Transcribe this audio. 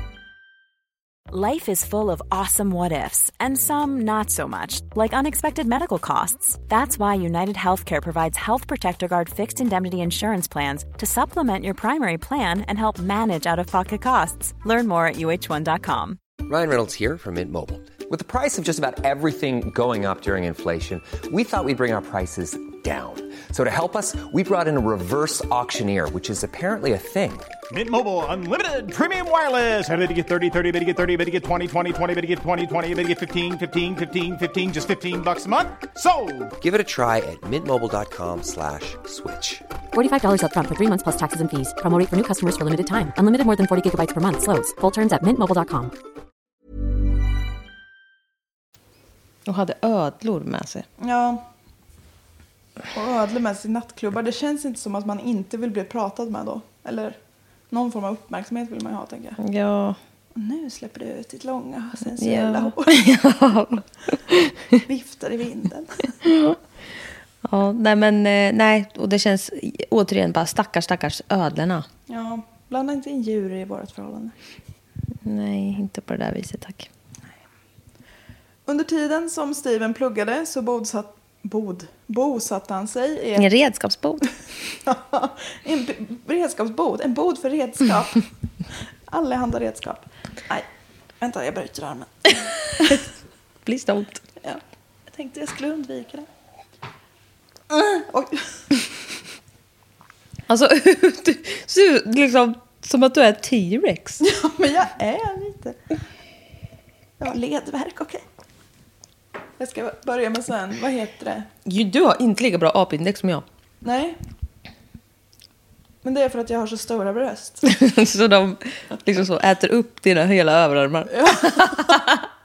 Life is full of awesome what ifs, and some not so much, like unexpected medical costs. That's why United Healthcare provides Health Protector Guard fixed indemnity insurance plans to supplement your primary plan and help manage out of pocket costs. Learn more at uh1.com. Ryan Reynolds here from Mint Mobile. With the price of just about everything going up during inflation, we thought we'd bring our prices down. So to help us, we brought in a reverse auctioneer, which is apparently a thing. Mint Mobile unlimited premium wireless. Ready to get 30, 30, bit to get 30, bit to get 20, 20, 20, bit to get 20, 20, bit to get 15, 15, 15, 15 just 15 bucks a month. So, Give it a try at mintmobile.com slash switch. $45 upfront for three months plus taxes and fees. Promo rate for new customers for limited time. Unlimited more than 40 gigabytes per month. Slows. Full terms at mintmobile.com. Och hade ödlor med sig. Ja. Och ödlor med sig i nattklubbar. Det känns inte som att man inte vill bli pratad med då. Eller någon form av uppmärksamhet vill man ju ha, tänker jag. Ja. Och nu släpper du ut ditt långa sensuella Ja. hår. Viftar i vinden. ja. Nej, men eh, nej. Och det känns återigen bara stackars, stackars ödlorna. Ja, blanda inte in djur i vårt förhållande. Nej, inte på det där viset tack. Under tiden som Steven pluggade så bodsatt, bod, bosatte han sig i ett, redskapsbod. en redskapsbod. En bod för redskap. Allehanda redskap. Nej, vänta jag bryter armen. Please don't. Ja. Jag tänkte jag skulle undvika det. Alltså, du ser ut liksom som att du är T-rex. Ja, men jag är lite... Jag har ledvärk, okej. Jag ska börja med sen, vad heter det? Du har inte lika bra apindex som jag. Nej. Men det är för att jag har så stora bröst. så de liksom så äter upp dina hela överarmar.